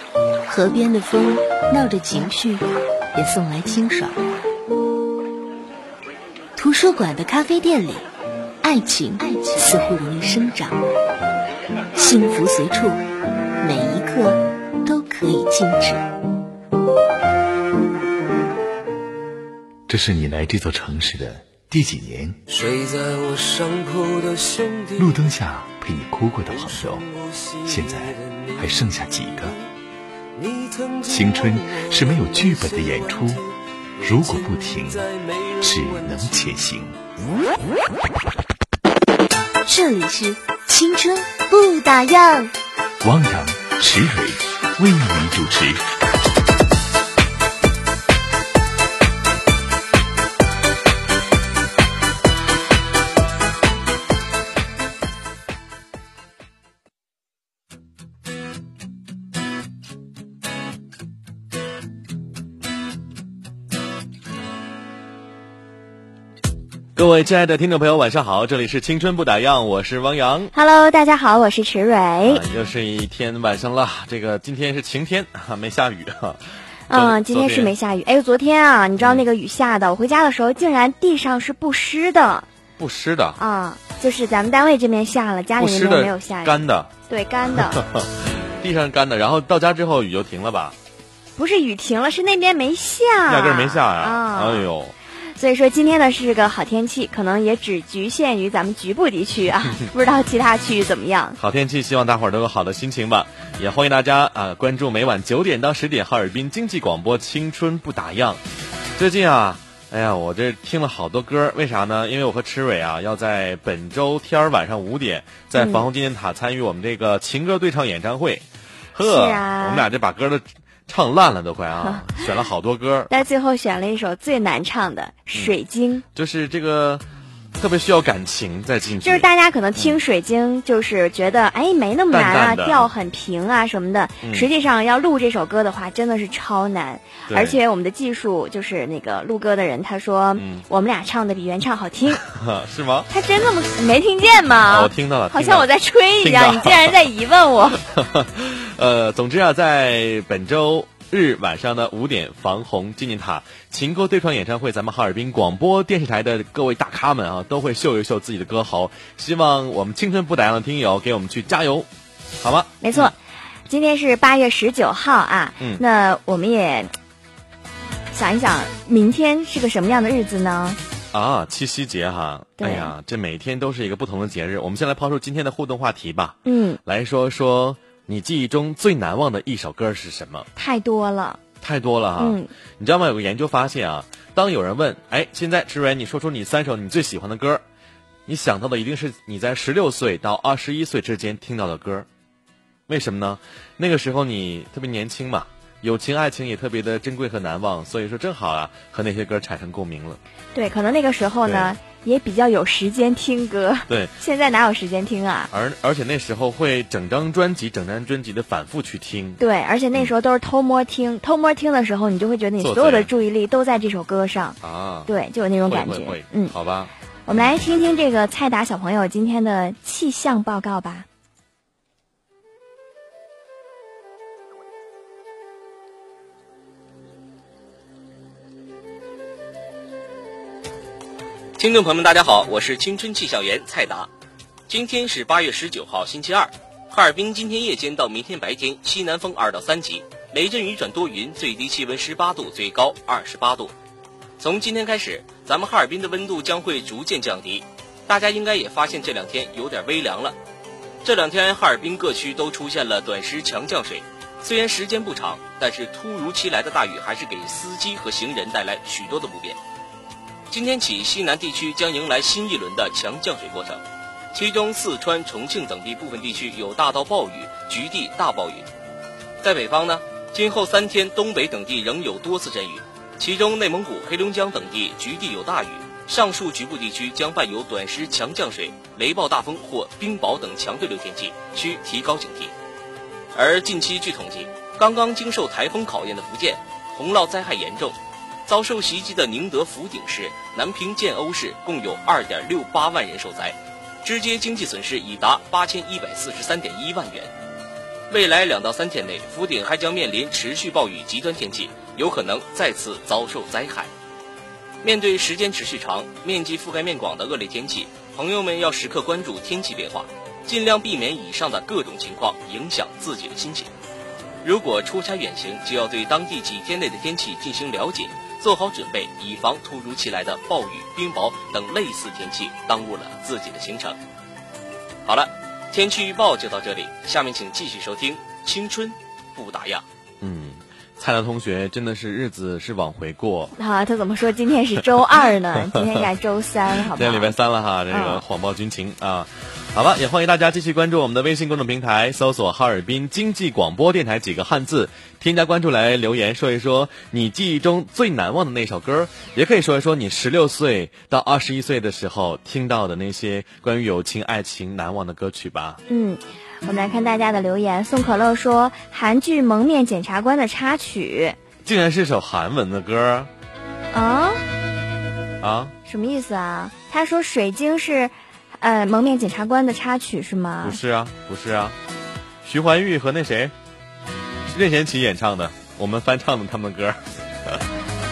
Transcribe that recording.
河边的风闹着情绪，也送来清爽。图书馆的咖啡店里，爱情似乎容易生长，幸福随处，每一刻都可以静止。这是你来这座城市的第几年？睡在我上铺的兄弟，路灯下陪你哭过的朋友，现在还剩下几个？青春是没有剧本的演出，如果不停，只能前行。这里是青春不打烊，汪洋、池蕊为你主持。各位亲爱的听众朋友，晚上好！这里是青春不打烊，我是汪洋。Hello，大家好，我是池蕊。啊，又是一天晚上了，这个今天是晴天，哈、没下雨哈。嗯，今天是没下雨。哎，昨天啊，你知嗯道那个雨下的，我回家的时候竟然地上是不湿的不湿的，啊，就是咱们单位这边下了，家里那不湿的边没有下雨。干的，对，干的，地上干的，然后到家之后雨就停了吧？不是雨停了，是那边没下，压根儿没下呀、啊，哎呦，所以说今天呢是个好天气，可能也只局限于咱们局部地区啊，不知道其他区域怎么样。好天气，希望大伙儿都有好的心情吧。也欢迎大家啊关注每晚九点到十点哈尔滨经济广播《青春不打烊》。最近啊，哎呀，我这听了好多歌儿，为啥呢？因为我和池蕊啊要在本周天儿晚上五点在嗯防洪纪念塔参与我们这个情歌对唱演唱会。呵，啊我们俩这把歌都唱烂了，都快啊！选了好多歌儿，但最后选了一首最难唱的《水晶》。就是这个特别需要感情再进去。就是大家可能听水晶，就是觉得哎没那么难啊，淡淡调很平啊什么的。嗯实际上要录这首歌的话，真的是超难。而且我们的技术就是那个录歌的人，他说、嗯我们俩唱的比原唱好听。是吗？他真的吗？你没听见吗？啊我听到了，听到了好像我在吹一样，你竟然在疑问我。呃，总之啊，在本周日晚上的五点，防洪纪念塔情歌对唱演唱会，咱们哈尔滨广播电视台的各位大咖们啊，都会秀一秀自己的歌喉。希望我们青春不打烊的听友给我们去加油，好吗？没错，今天是八月十九号啊。嗯那我们也想一想，明天是个什么样的日子呢？啊，七夕节哈，对哎呀，这每天都是一个不同的节日。我们先来抛出今天的互动话题吧，嗯，来说说你记忆中最难忘的一首歌是什么？太多了。太多了哈。嗯你知道吗？有个研究发现啊，当有人问，哎，现在志伟，你说出你三首你最喜欢的歌，你想到的一定是你在十六岁到二十一岁之间听到的歌。为什么呢？那个时候你特别年轻嘛，友情、爱情也特别的珍贵和难忘，所以说正好啊，和那些歌产生共鸣了。对，可能那个时候呢，也比较有时间听歌。对，现在哪有时间听啊？而而且那时候会整张专辑、整张专辑的反复去听。对，而且那时候都是偷摸听，偷摸听的时候，你就会觉得你所有的注意力都在这首歌上，啊，对，就有那种感觉会嗯，好吧。我们来听听这个蔡达小朋友今天的气象报告吧。听众朋友们，大家好，我是青春气象员蔡达。今天是八月十九号，星期二。哈尔滨今天夜间到明天白天西南风二到三级，雷阵雨转多云，最低气温十八度，最高二十八度。从今天开始，咱们哈尔滨的温度将会逐渐降低。大家应该也发现这两天有点微凉了。这两天哈尔滨各区都出现了短时强降水，虽然时间不长，但是突如其来的大雨还是给司机和行人带来许多的不便。今天起，西南地区将迎来新一轮的强降水过程，其中四川、重庆等地部分地区有大到暴雨，局地大暴雨。在北方呢，今后三天东北等地仍有多次阵雨，其中内蒙古、黑龙江等地局地有大雨，上述局部地区将伴有短时强降水、雷暴大风或冰雹等强对流天气，需提高警惕。而近期据统计，刚刚经受台风考验的福建，洪涝灾害严重。遭受袭击的宁德福鼎市、南平建瓯市共有2.68万人受灾，直接经济损失已达八千一百四十三点一万元。未来两到三天内，福鼎还将面临持续暴雨极端天气，有可能再次遭受灾害。面对时间持续长、面积覆盖面广的恶劣天气，朋友们要时刻关注天气变化，尽量避免以上的各种情况影响自己的心情。如果出差远行，就要对当地几天内的天气进行了解，做好准备，以防突如其来的暴雨、冰雹等类似天气耽误了自己的行程。好了，天气预报就到这里，下面请继续收听《青春不打烊》。嗯，蔡澜同学真的是日子是往回过，啊，他怎么说今天是周二呢？今天应该周三，好吧？今天礼拜三了哈，这个嗯谎报军情啊。好了，也欢迎大家继续关注我们的微信公众平台，搜索“哈尔滨经济广播电台”几个汉字，添加关注来留言说一说你记忆中最难忘的那首歌，也可以说一说你十六岁到二十一岁的时候听到的那些关于友情、爱情难忘的歌曲吧。嗯，我们来看大家的留言。宋可乐说，韩剧《蒙面检察官》的插曲竟然是首韩文的歌啊，啊！什么意思啊？他说水晶是，呃，《蒙面检察官》的插曲是吗？不是啊，不是啊，徐怀钰和那谁任贤齐演唱的，我们翻唱的他们的歌，